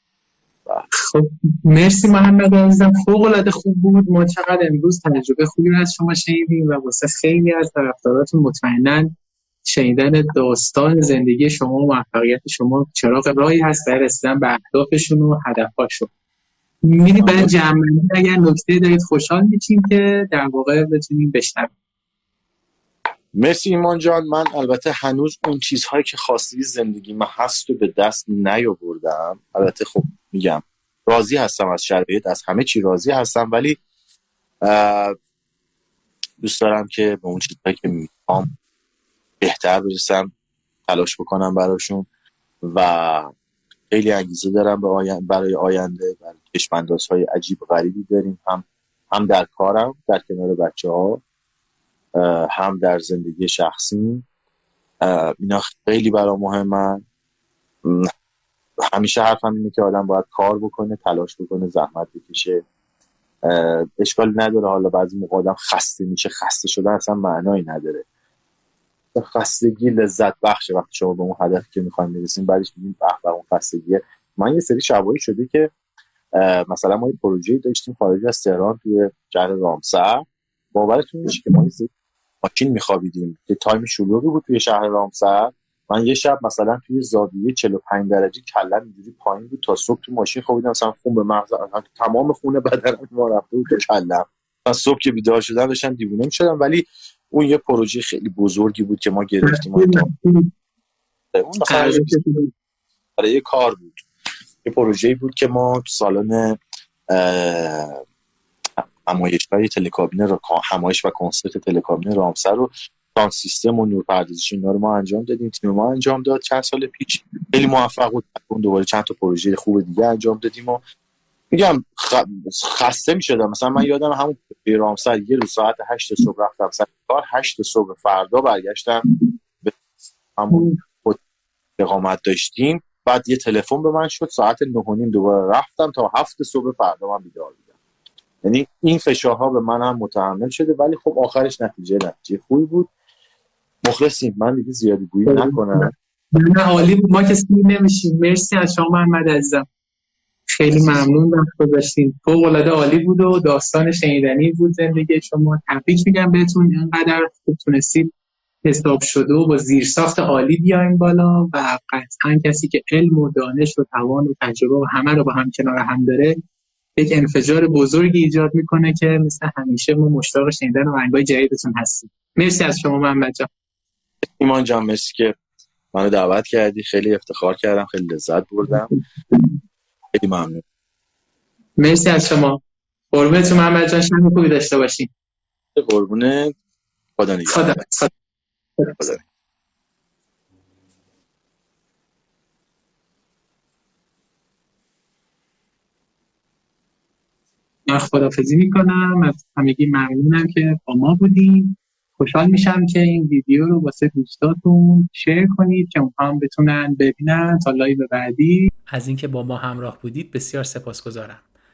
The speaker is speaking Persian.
خب مرسی محمد عزیزم. فوق خوب بود. ما چقدر امروز تجربه خوبی رو از شما شنیدیم و واسه خیلی از طرفداراتون مطمئنا شنیدن داستان زندگی شما و موفقیت شما چراغ راهی هست برای رسیدن به اهدافشون و هدفهاشون. میری برای جمع اگر نکته دارید خوشحال میشیم که در واقع بتونیم بشنویم. مرسی ایمان جان. من البته هنوز اون چیزهایی که خواستی زندگی من هست و به دست نیاوردم. البته خب میگم راضی هستم از شرایط از همه چی راضی هستم ولی دوست دارم که به اون چیزهایی که می‌خوام بهتر برسم تلاش بکنم براشون و خیلی انگیزه دارم برای آینده برای کشمنداز های عجیب غریبی داریم. هم هم در کارم در کنار بچه ها هم در زندگی شخصی. اینا خیلی برای مهمن. همیشه حرفم اینه که آدم باید کار بکنه تلاش بکنه زحمت بکشه. اشکال نداره. حالا بعضی موقع آدم خسته میشه. خسته شده اصلا معنایی نداره. خستگی لذت بخشه وقتی شما به اون هدفی که می‌خوایم برسیم بعدش می‌بینید به اون خستگیه. من یه سری شبایی شده که مثلا ما یه پروژه داشتیم خارج از تهران توی شهر رامسر. باورتون میشه که ما یه ماشین میخوابیدیم. که تایم شلوغی بود توی شهر رامسر. من یه شب مثلا توی زاویه 45 درجه کلم اینجوری پایین بود. تا صبح تو ماشین خوابیدم مثلا خون به مغز تمام خونه بدنم ما رفته بود تو کلم من صبح که بیدار شدم داشتم دیوونه می‌شدم. ولی اون یه پروژه خیلی بزرگی بود که ما گرفتیم. اون مثلا برای کار بود. یه پروژه بود که ما تو سالن همایش های تلکابینه رو همایش و کنسرت تلکابینه رامسر رو سان سیستم و نورپردازش اینا رو ما انجام دادیم. تیم ما انجام داد. چند سال پیش خیلی موفق بود. دوباره چند تا پروژه خوب دیگه انجام دادیم و میگم خسته می‌شدم. مثلا من یادم همون رامسر یه روز ساعت هشت صبح رفتم سر کار. هشت صبح فردا برگشتم به همون اقامت داشتیم. بعد یه تلفن به من شد. ساعت نه نیم دوباره رفتم تا هفت صبح فردا من بیدار یعنی این فشارها به من هم متحمل شده ولی خب آخرش نتیجه نتیجه خوبی بود. مخلصیم. من دیگه زیادی گویی نکنم. نه عالی ما که نمیشیم. مرسی از شما محمد عزیزم. خیلی ممنون وقت گذاشتین. فوق العاده عالی بود و داستان شنیدنی بود زندگی شما. تبریک میگم بهتون. اینقدر خوب تونستید حساب شده و با زیرساخت عالی بیاین بالا و قطعا کسی که علم و دانش و توان و تجربه و همه رو با هم کنار هم داره یک انفجار بزرگی ایجاد می‌کنه که مثل همیشه ما مشتاق شنیدن آهنگای جدیدتون هستیم. مرسی از شما محمد جان. ایمان جان مرسی که منو دعوت کردی. خیلی افتخار کردم خیلی لذت بردم. خیلی ممنون. مرسی از شما. قربونتون محمد جان. شما خوبی داشته باشین. قربونه خدا نگهدار. خدا من خدافزی می‌کنم از همگی ممنونم که با ما بودیم خوشحال میشم که این ویدیو رو واسه دوستاتون شیر کنید که اونها هم بتونن ببینن تا لایو بعدی. از اینکه با ما همراه بودید بسیار سپاسگزارم.